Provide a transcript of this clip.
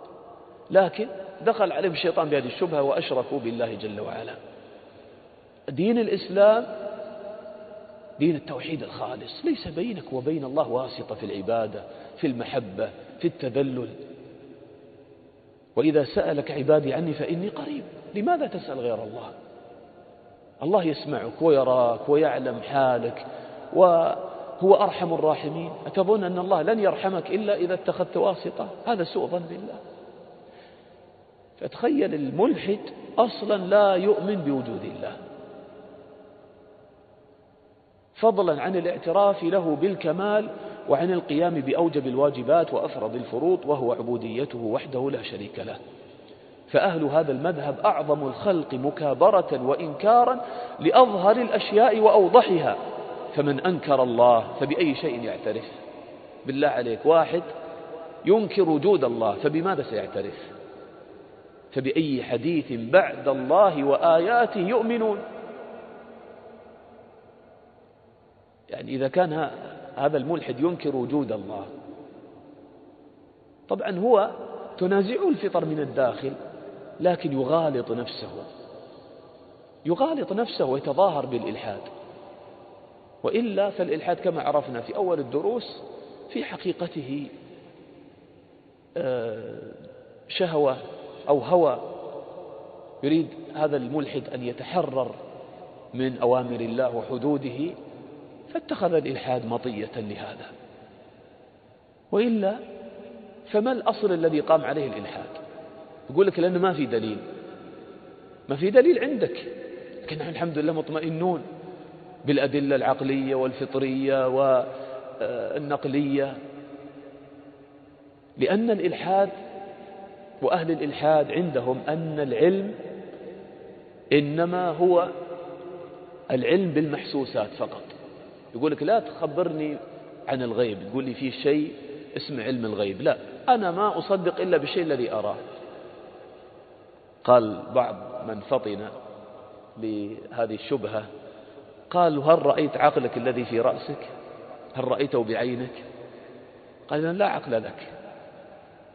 لكن دخل عليهم الشيطان بهذه الشبهة وأشركوا بالله جل وعلا. دين الإسلام دين التوحيد الخالص ليس بينك وبين الله واسطة في العبادة في المحبة في التذلل. وإذا سألك عبادي عني فإني قريب. لماذا تسأل غير الله؟ الله يسمعك ويراك ويعلم حالك وهو أرحم الراحمين. أتظن أن الله لن يرحمك إلا إذا اتخذت واسطة؟ هذا سوء ظن بالله. فتخيل الملحد أصلا لا يؤمن بوجود الله. فضلا عن الاعتراف له بالكمال وعن القيام بأوجب الواجبات وأفرض الفروض وهو عبوديته وحده لا شريك له. فأهل هذا المذهب أعظم الخلق مكابرة وإنكارا لأظهر الأشياء وأوضحها. فمن أنكر الله فبأي شيء يعترف؟ بالله عليك واحد ينكر وجود الله فبماذا سيعترف؟ فبأي حديث بعد الله وآياته يؤمنون. يعني إذا كان هذا الملحد ينكر وجود الله طبعا هو تنازعه الفطر من الداخل لكن يغالط نفسه يغالط نفسه ويتظاهر بالإلحاد. وإلا فالإلحاد كما عرفنا في أول الدروس في حقيقته آه، شهوة أو هوى يريد هذا الملحد أن يتحرر من أوامر الله وحدوده فاتخذ الإلحاد مطية لهذا. وإلا فما الأصل الذي قام عليه الإلحاد؟ يقول لك لأنه ما في دليل. ما في دليل عندك. لكن نحن الحمد لله مطمئنون بالأدلة العقلية والفطرية والنقلية. لأن الإلحاد وأهل الإلحاد عندهم أن العلم إنما هو العلم بالمحسوسات فقط. يقول لك لا تخبرني عن الغيب. تقول لي في شيء اسمه علم الغيب. لا أنا ما أصدق إلا بالشيء الذي أراه. قال بعض من فطن لهذه الشبهة قال هل رأيت عقلك الذي في رأسك؟ هل رأيته بعينك؟ قال لا عقل لك.